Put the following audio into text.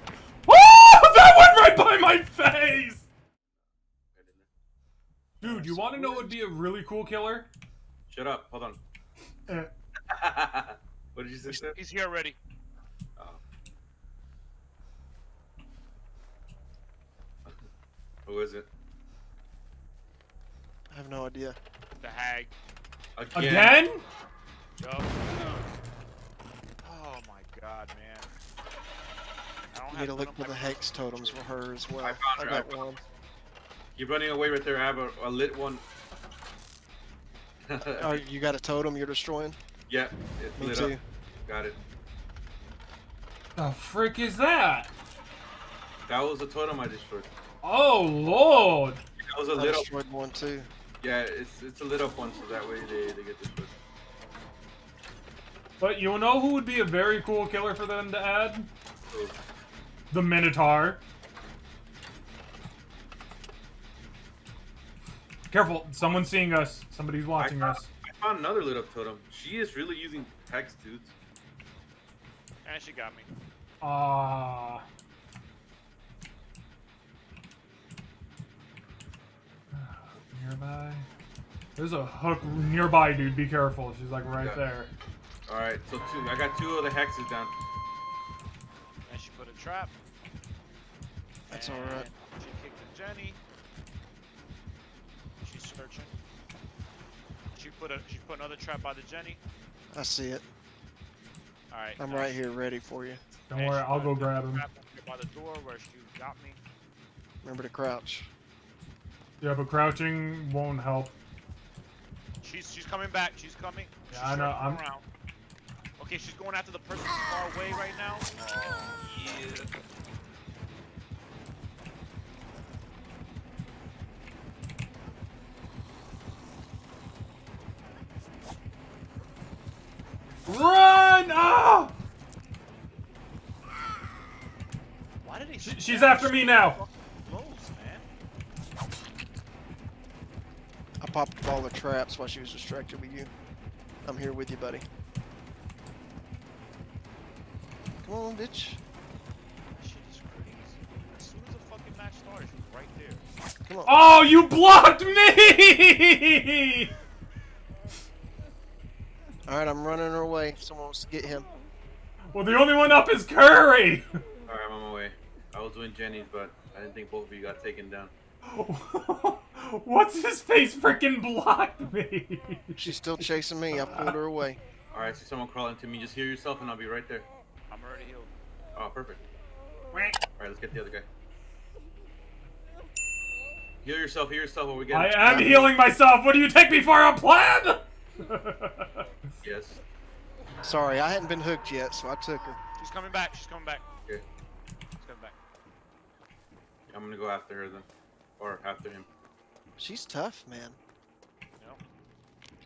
Woo! That went right by my face! Dude, you want to know what would be a really cool killer? Shut up. Hold on. Eh. what did you say? Seth? He's here already. Oh. Who is it? I have no idea. The hag. Again? Again? Yup. My god, man. I don't You need to none look of for the hex totems for her as well. I found her, I got found one. Keep running away right there. I have a, a lit one. Oh, you got a totem you're destroying? yeah, it's Me lit too. up. Got it. The frick is that? That was a totem I destroyed. Oh lord! That was a I lit up. one too. Yeah, it's it's a lit up one, so that way they, they get destroyed. But you know who would be a very cool killer for them to add? The Minotaur. Careful, someone's seeing us. Somebody's watching I us. I found another lit up totem. She is really using text, dudes. And she got me. Ah. Nearby. There's a hook nearby, dude. Be careful. She's like right Yeah. there. All right, so two. I got two of the hexes down. And she put a trap. That's alright. She kicked the Jenny. She's searching. She put a she put another trap by the Jenny. I see it. Alright. I'm right here ready for you. Don't and worry, I'll go grab him. trap up By the door where she got me. Remember to crouch. Yeah, but crouching won't help. She's she's coming back. She's coming. Yeah, she's I know, I'm- Around. Okay, she's going after the person far away right now. Oh, yeah. Run! Ah! Why did they? She- she's that after me now. fucking Close, man. I popped all the traps while she was distracted with you. I'm here with you, buddy. Come on, bitch. Shit is crazy. As soon as the fucking match started, she was right there. Come on. Oh, you blocked me! Alright, I'm running her away. Someone wants to get him. well, the only one up is Kuri. All right, I'm on my way. I was doing Jenny's, but I didn't think both of you got taken down. What's his face freaking blocked me? She's still chasing me. I pulled her away. All right, see someone crawling to me. Just hear yourself, and I'll be right there. I'm already healed. Oh, perfect. All right, let's get the other guy. Heal yourself. Heal yourself. While we get. I am healing myself. What do you take me for a plan? Yes. Sorry, I hadn't been hooked yet, so I took her. She's coming back. She's coming back. Okay. She's coming back. I'm gonna go after her then, or after him. She's tough, man. Yep.